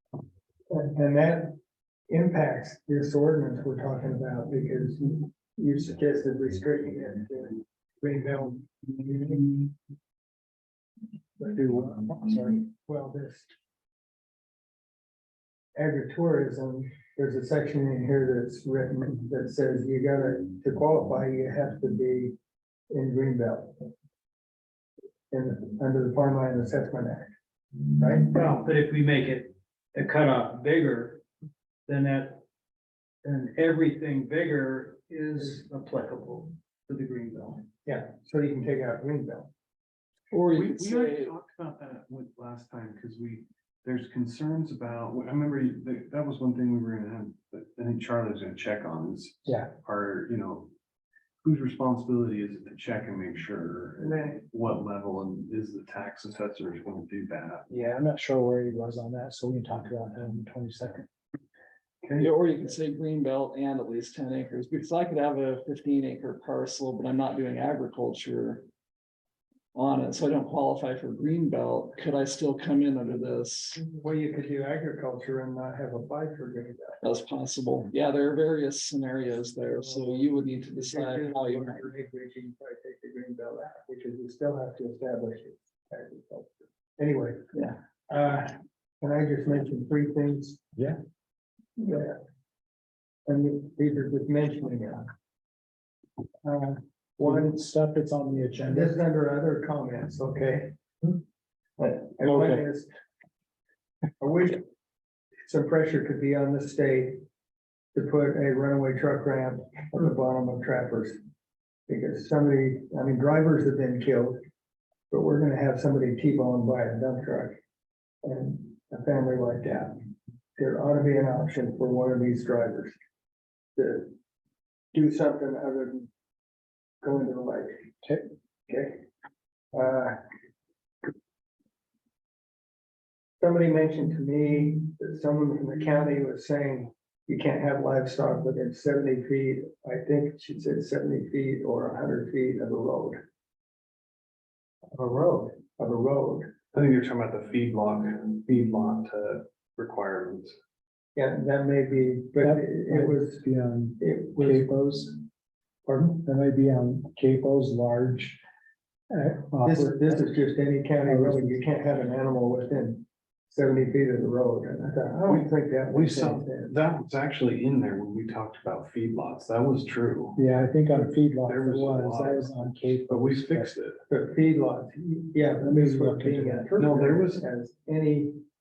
And, and that impacts this ordinance we're talking about because you- you suggested restricting it to Greenbelt. But do, what? I'm sorry, well, this. Agritourism, there's a section in here that's written that says you gotta, to qualify, you have to be in Greenbelt. In, under the Farmland Assessment Act, right? Well, but if we make it a cutoff bigger, then that, then everything bigger is applicable to the green belt. Yeah, so you can take out Greenbelt. Or We, you could we already say, talked about that with last time, because we, there's concerns about, I remember you- that, that was one thing we were gonna have, but I think Charlie was gonna check on is. Yeah. Are, you know, whose responsibility is it to check and make sure? and Right. What level and is the tax assessor is gonna do that? Yeah, I'm not sure where he was on that, so we can talk about that on the twenty second. yeah, or you could say green belt and at least ten acres, because I could have a fifteen acre parcel, but I'm not doing agriculture. On it, so I don't qualify for green belt. Could I still come in under this? Well, you could do agriculture and not have applied for Greenbelt. That's possible. Yeah, there are various scenarios there, so you would need to If you're decide doing how you. larger acreage, you can probably take the Greenbelt out, because you still have to establish it. as agriculture. Anyway. Yeah. Uh, can I just mention three things? Yeah. Yeah. And these are just mentioning it. Uh, one, One stuff that's on the And this agenda, is under other comments, okay? But and one Okay. is. I wish some pressure could be on the state to put a runaway truck ramp at the bottom of trappers. Because somebody, I mean, drivers have been killed, but we're gonna have somebody T-boned by a dump truck. And a family like that, there ought to be an option for one of these drivers. To do something other than go into the lake. Okay. Uh, Somebody mentioned to me that someone from the county was saying you can't have livestock within seventy feet. I think she said seventy feet or hundred feet of a road. Of a road, of a road. I think you're talking about the feedlot, feedlot uh, requirements. Yeah, that may be, but Yep. it was, be on it was, capos, pardon, that might be on capos, large. uh, this, offer- this is just any county Oh, road. You can't have an animal within seventy feet of the road. And I thought, I don't think that. We would saw- change that. That was actually in there when we talked about feedlots. That was true, Yeah, I think on feedlot, There it was a was, lot. that was on cape. but we fixed it. The feedlot, yeah, that means we're being interpreted. No, there was- As any